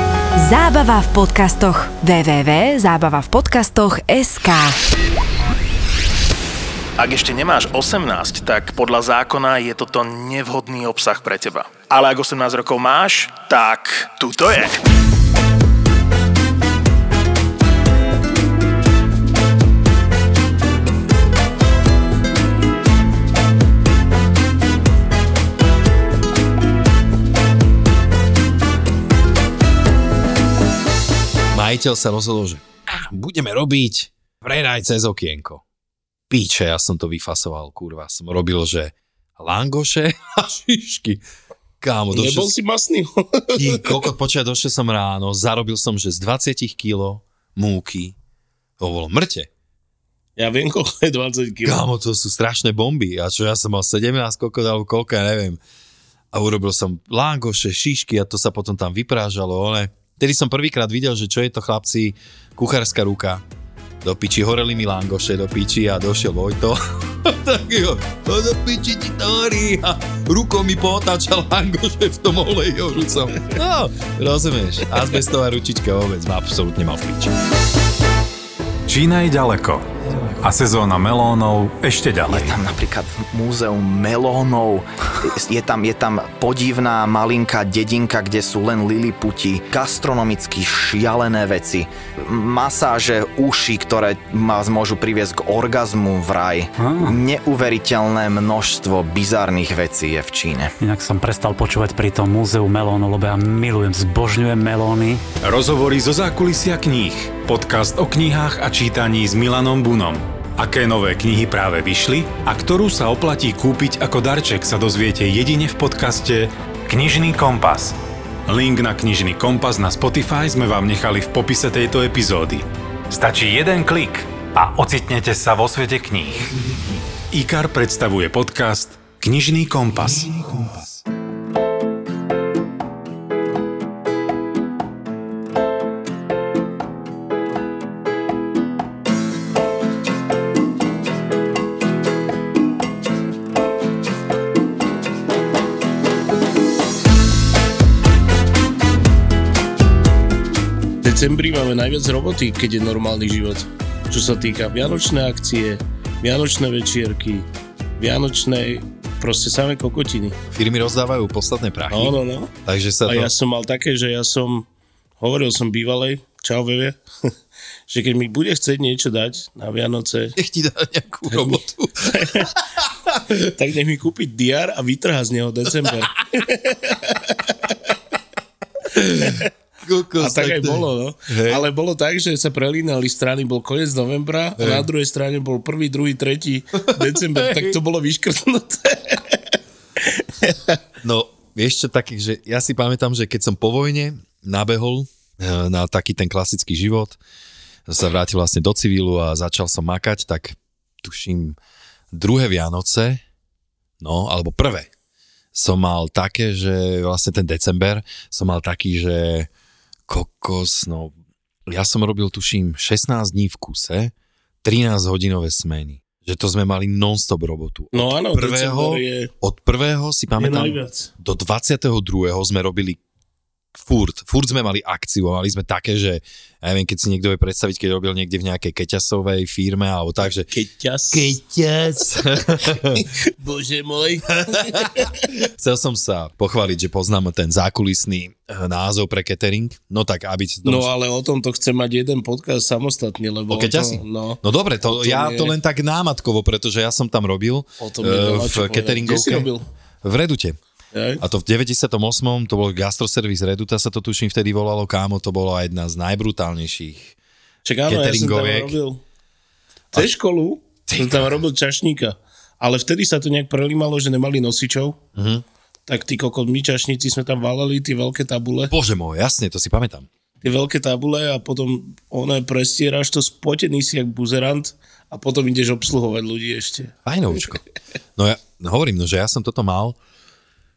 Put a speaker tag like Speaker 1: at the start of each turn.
Speaker 1: Zábava v podcastoch. www.zábavavpodcastoch.sk
Speaker 2: Ak ešte nemáš 18, tak podľa zákona je toto nevhodný obsah pre teba. Ale ak 18 rokov máš, tak tu je.
Speaker 3: Majiteľ sa rozhodol, že "Ah, budeme robiť predaj cez okienko. Píče, ja som to vyfasoval, kurva. Som robil, že langoše a šišky. Kámo, došiel
Speaker 4: Nebol si masný?
Speaker 3: Ty, koľko počia, došiel som ráno, zarobil som, že z 20 kg múky, to bolo mŕte.
Speaker 4: ja viem, koľko je 20 kg.
Speaker 3: Kámo, to sú strašné bomby. A čo ja som mal 17, koľko dal, koľko, ja neviem. A urobil som langoše, šišky a to sa potom tam vyprážalo, ale Tedy som prvýkrát videl, že čo je to chlapci, kuchárska ruka. Do piči, horeli mi langoše do piči a došiel Vojto. tak jo, to do piči ti to horí a rukou mi potáčal langoše v tom oleji horúcom. No, rozumieš, azbestová ručička vôbec ma absolútne mal v piči.
Speaker 5: Čína je ďaleko a sezóna melónov ešte
Speaker 6: Je
Speaker 5: ďalej.
Speaker 6: tam napríklad múzeum melónov, je tam, je tam podivná malinká dedinka, kde sú len liliputi, gastronomicky šialené veci, masáže uši, ktoré vás môžu priviesť k orgazmu v raj. Neuveriteľné množstvo bizarných vecí je v Číne.
Speaker 7: Inak som prestal počúvať pri tom múzeu melónov, lebo ja milujem, zbožňujem melóny.
Speaker 5: Rozhovory zo zákulisia kníh. Podcast o knihách a čítaní s Milanom Bunom. Aké nové knihy práve vyšli a ktorú sa oplatí kúpiť ako darček sa dozviete jedine v podcaste Knižný kompas. Link na Knižný kompas na Spotify sme vám nechali v popise tejto epizódy. Stačí jeden klik a ocitnete sa vo svete kníh. IKAR predstavuje podcast Knižný kompas.
Speaker 4: V máme najviac roboty, keď je normálny život. Čo sa týka vianočné akcie, vianočné večierky, vianočné, proste samé kokotiny.
Speaker 3: Firmy rozdávajú posledné prachy,
Speaker 4: No, no, no.
Speaker 3: takže sa
Speaker 4: A
Speaker 3: to...
Speaker 4: ja som mal také, že ja som, hovoril som bývalej, čau Veve, že keď mi bude chcieť niečo dať na Vianoce,
Speaker 3: Nech ti dá nejakú robotu.
Speaker 4: tak nech mi kúpi diar a vytrhá z neho december.
Speaker 3: Kokos,
Speaker 4: A tak aj
Speaker 3: to
Speaker 4: bolo, no.
Speaker 3: Hej.
Speaker 4: Ale bolo tak, že sa prelínali strany, bol koniec novembra a na druhej strane bol 1., 2., 3. december, tak to bolo vyškrtnuté.
Speaker 3: No, vieš čo, taký, že ja si pamätám, že keď som po vojne nabehol eh, na taký ten klasický život, sa vrátil vlastne do civilu a začal som makať, tak tuším druhé Vianoce, no, alebo prvé, som mal také, že vlastne ten december som mal taký, že kokos, no, ja som robil tuším 16 dní v kuse, 13 hodinové smeny. Že to sme mali non-stop robotu.
Speaker 4: No áno,
Speaker 3: prvého,
Speaker 4: je,
Speaker 3: od prvého si pamätám, do 22. sme robili furt, furt sme mali akciu a mali sme také, že ja neviem, keď si niekto vie predstaviť, keď robil niekde v nejakej keťasovej firme alebo tak, že
Speaker 4: Keťas.
Speaker 3: keťas.
Speaker 4: Bože môj.
Speaker 3: Chcel som sa pochváliť, že poznám ten zákulisný eh, názov pre catering, no tak aby... To
Speaker 4: No ale o tomto chcem mať jeden podcast samostatne, lebo...
Speaker 3: O keťasi?
Speaker 4: to, no,
Speaker 3: No dobre, to,
Speaker 4: tom
Speaker 3: ja
Speaker 4: je-
Speaker 3: to len tak námatkovo, pretože ja som tam robil
Speaker 4: O tom je veľa
Speaker 3: v cateringovke.
Speaker 4: Kde si robil?
Speaker 3: V Redute. A to v 98. to bol gastroservis Reduta, sa to tuším vtedy volalo, kámo, to bola jedna z najbrutálnejších.
Speaker 4: Čak áno, ja som tam robil... Cez školu som tam robil čašníka. Ale vtedy sa to nejak prelímalo, že nemali nosičov.
Speaker 3: Mhm.
Speaker 4: Tak tí kokot, my čašníci sme tam valali tie veľké tabule.
Speaker 3: Bože môj, jasne, to si pamätám.
Speaker 4: Tie veľké tabule a potom one prestieraš to, spotený si jak buzerant a potom ideš obsluhovať ľudí ešte.
Speaker 3: Fajnovčko. No ja no hovorím, no, že ja som toto mal,